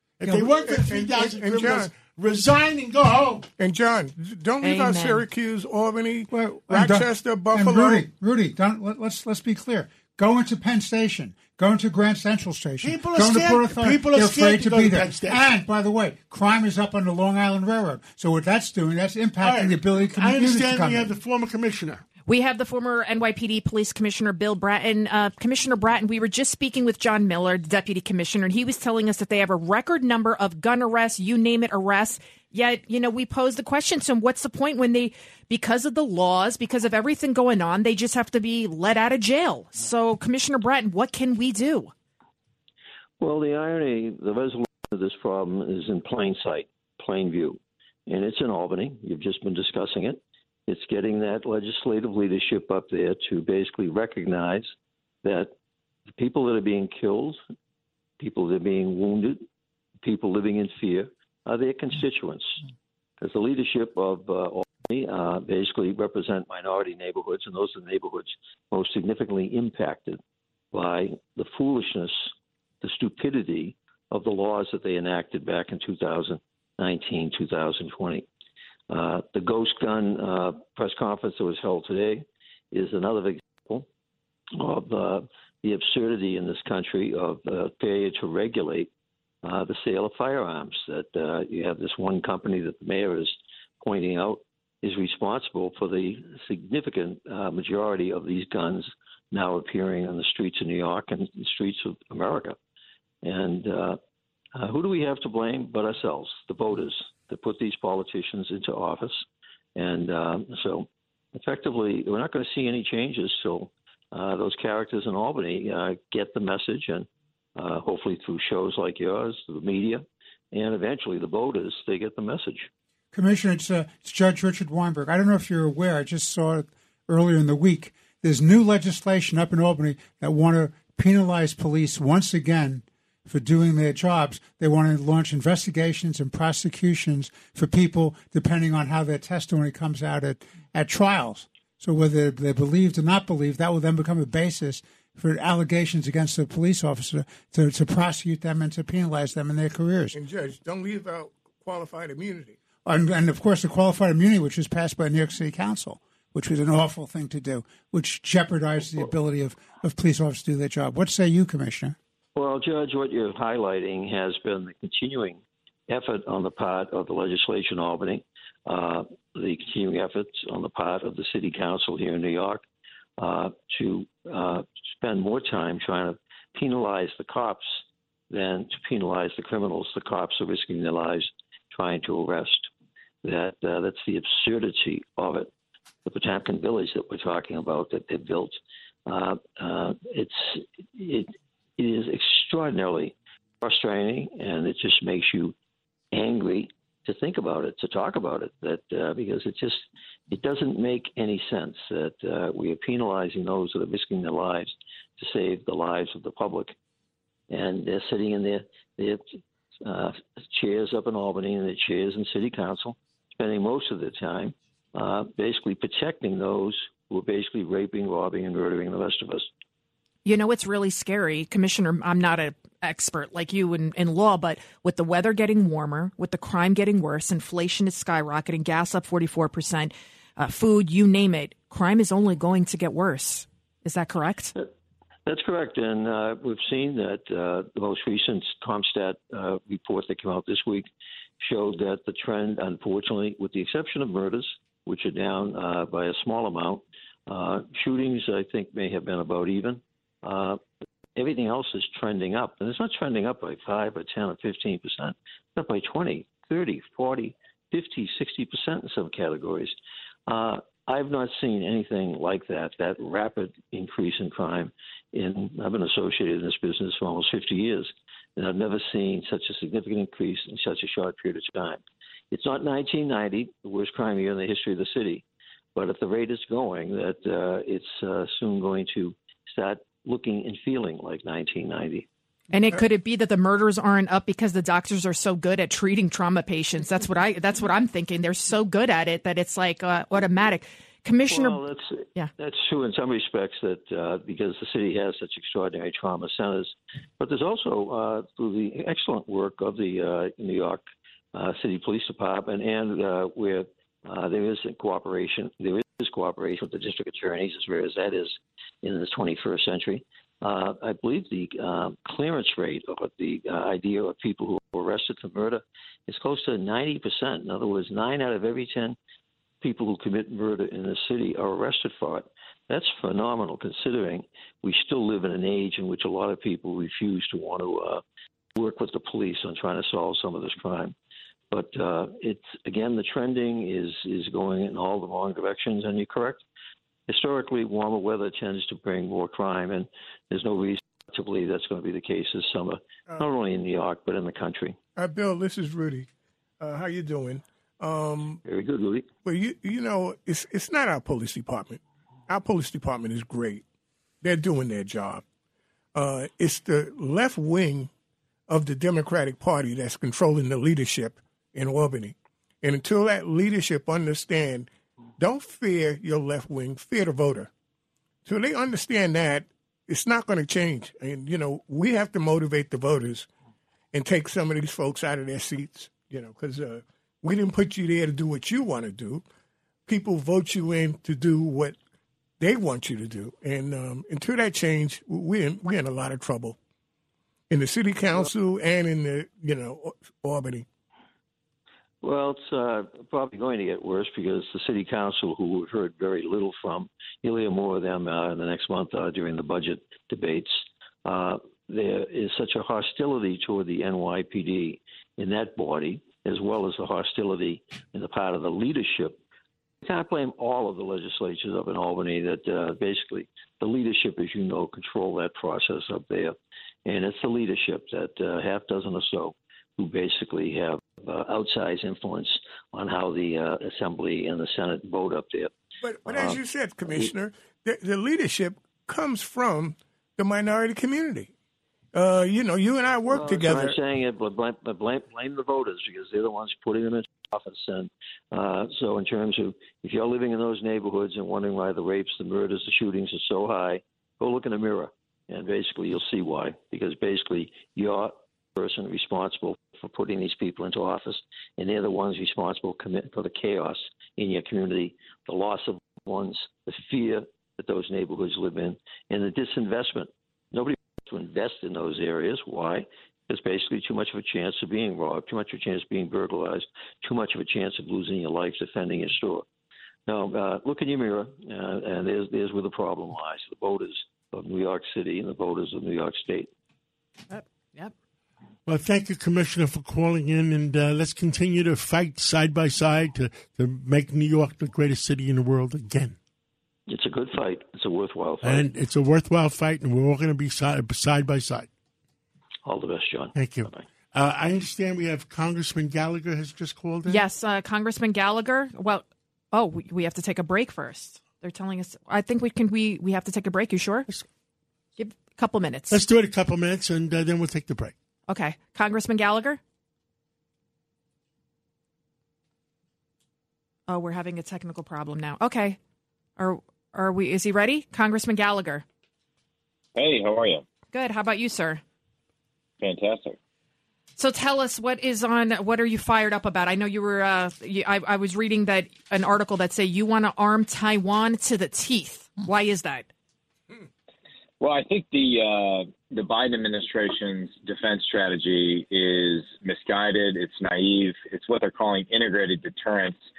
If they work for the three And- thousand and- and criminals, John- resign and go home. And John, don't leave out Syracuse, Albany, And don't- Rochester, and Buffalo. Rudy, Rudy, don't, let, let's let's be clear. Go into Penn Station. Go to Grand Central Station. People are go into scared- Port Authority. people are They're scared afraid to to, be to there. And by the way, crime is up on the Long Island Railroad. So what that's doing, that's impacting right. the ability of I communities to understand we have the former commissioner. We have the former NYPD Police Commissioner Bill Bratton. Uh, commissioner Bratton, we were just speaking with John Miller, the Deputy Commissioner, and he was telling us that they have a record number of gun arrests, you name it, arrests. Yet, you know, we pose the question to him, what's the point when they, because of the laws, because of everything going on, they just have to be let out of jail? So, Commissioner Bratton, what can we do? Well, the irony, the resolution of this problem is in plain sight, plain view. And it's in Albany. You've just been discussing it. It's getting that legislative leadership up there to basically recognize that the people that are being killed, people that are being wounded, people living in fear are their constituents. Because the leadership of uh, Albany uh, basically represent minority neighborhoods, and those are the neighborhoods most significantly impacted by the foolishness the stupidity of the laws that they enacted back in 2019, 2020. Uh, the ghost gun uh, press conference that was held today is another example of uh, the absurdity in this country of uh, failure to regulate uh, the sale of firearms. That uh, you have this one company that the mayor is pointing out is responsible for the significant majority of these guns now appearing on the streets of New York and the streets of America. And who do we have to blame but ourselves, the voters, that put these politicians into office? And uh, so, effectively, we're not going to see any changes till uh, those characters in Albany uh, get the message, and uh, hopefully through shows like yours, the media, and eventually the voters, they get the message. Commissioner, it's, uh, it's Judge Richard Weinberg. I don't know if you're aware. I just saw it earlier in the week. There's new legislation up in Albany that want to penalize police once again for doing their jobs. They want to launch investigations and prosecutions for people depending on how their testimony comes out at, at trials. So whether they're believed or not believed, that will then become a basis for allegations against a police officer to, to prosecute them and to penalize them in their careers. And Judge, don't leave out qualified immunity. And, and of course, the qualified immunity, which was passed by New York City Council, which was an awful thing to do, which jeopardized the ability of, of police officers to do their job. What say you, Commissioner? Well, Judge, what you're highlighting has been the continuing effort on the part of the legislation in Albany, uh, the continuing efforts on the part of the City Council here in New York uh, to uh, spend more time trying to penalize the cops than to penalize the criminals. The cops are risking their lives trying to arrest. That uh, that's the absurdity of it. The Potemkin village that we're talking about that they built. Uh, uh, it's it, it is extraordinarily frustrating, and it just makes you angry to think about it, to talk about it. That uh, because it just it doesn't make any sense that uh, we are penalizing those that are risking their lives to save the lives of the public, and they're sitting in their their uh, chairs up in Albany and their chairs in City Council, spending most of their time uh, basically protecting those who are basically raping, robbing, and murdering the rest of us. You know, it's really scary, Commissioner. I'm not an expert like you in, in law, but with the weather getting warmer, with the crime getting worse, inflation is skyrocketing, gas up 44%, uh, food, you name it, crime is only going to get worse. Is that correct? That's correct, and uh, we've seen that uh, the most recent CompStat uh, report that came out this week showed that the trend, unfortunately, with the exception of murders, which are down uh, by a small amount, uh, shootings I think may have been about even. Uh, everything else is trending up, and it's not trending up by five or ten or fifteen percent. It's up by 20, 30, 40, 50, 60 percent in some categories. Uh, I've not seen anything like that, that rapid increase in crime. In I've been associated in this business for almost 50 years, and I've never seen such a significant increase in such a short period of time. It's not 1990, the worst crime year in the history of the city, but at the rate it's going, that uh, it's uh, soon going to start looking and feeling like 1990. And it could it be that the murders aren't up because the doctors are so good at treating trauma patients? That's what I that's what I'm thinking. They're so good at it that it's like uh, automatic. Commissioner. Well, that's yeah. that's true in some respects that uh, because the city has such extraordinary trauma centers, but there's also uh, through the excellent work of the uh, New York uh, City Police Department and uh, where uh, there is cooperation, there is cooperation with the district attorneys as rare as that is in the 21st century. Uh, I believe the uh, clearance rate of the uh, idea of people who are arrested for murder is close to 90%. In other words, nine out of every 10 people who commit murder in the city are arrested for it. That's phenomenal considering we still live in an age in which a lot of people refuse to want to uh, work with the police on trying to solve some of this crime. But uh, it's again the trending is is going in all the wrong directions, and you're correct. Historically, warmer weather tends to bring more crime, and there's no reason to believe that's going to be the case this summer, not only in New York but in the country. Uh, Bill, this is Rudy. Uh, how you doing? Um, Very good, Rudy. Well, you you know, it's it's not our police department. Our police department is great. They're doing their job. Uh, it's the left wing of the Democratic Party that's controlling the leadership in Albany. And until that leadership understand, don't fear your left wing, fear the voter. So they understand that it's not going to change. And you know, we have to motivate the voters and take some of these folks out of their seats. You know, because uh, we didn't put you there to do what you want to do. People vote you in to do what they want you to do, and um, until that change, we're in, we're in a lot of trouble in the city council and in the you know Albany. Well, it's uh, probably going to get worse because the city council, who we've heard very little from, you'll hear more of them uh, in the next month uh, during the budget debates. Uh, there is such a hostility toward the NYPD in that body, as well as the hostility in the part of the leadership. You can't blame all of the legislatures up in Albany that uh, basically the leadership, as you know, control that process up there. And it's the leadership that uh, half dozen or so who basically have uh, outsized influence on how the uh, Assembly and the Senate vote up there. But, but as you said, Commissioner, the, the leadership comes from the minority community. Uh, you know, you and I work well, together. I'm saying it, but blame, but blame, blame the voters because they're the ones putting them in office. And uh, so, in terms of if you're living in those neighborhoods and wondering why the rapes, the murders, the shootings are so high, go look in the mirror, and basically you'll see why. Because basically, you're person responsible for putting these people into office, and they're the ones responsible for the chaos in your community, the loss of ones, the fear that those neighborhoods live in, and the disinvestment. Nobody wants to invest in those areas. Why? There's basically too much of a chance of being robbed, too much of a chance of being burglarized, too much of a chance of losing your life defending your store. Now, uh, look in your mirror, uh, and there's, there's where the problem lies the voters of New York City and the voters of New York State. Yep. Yep. Well, thank you, Commissioner, for calling in, and uh, let's continue to fight side by side to, to make New York the greatest city in the world again. It's a good fight. It's a worthwhile fight. And it's a worthwhile fight, and we're all going to be side, side by side. All the best, John. Thank you. Uh, I understand we have Congressman Gallagher has just called in. Yes, uh, Congressman Gallagher. Well, oh, we, we have to take a break first. They're telling us. I think we can. We we have to take a break. You sure? Give a couple minutes. Let's do it a couple minutes, and uh, then we'll take the break. Okay, Congressman Gallagher. Oh, we're having a technical problem now. Okay, are are we? Is he ready, Congressman Gallagher? Hey, how are you? Good. How about you, sir? Fantastic. So tell us what is on. What are you fired up about? I know you were. Uh, you, I, I was reading that an article that say you want to arm Taiwan to the teeth. Why is that? Well, I think the uh, the Biden administration's defense strategy is misguided. It's naive. It's what they're calling integrated deterrence.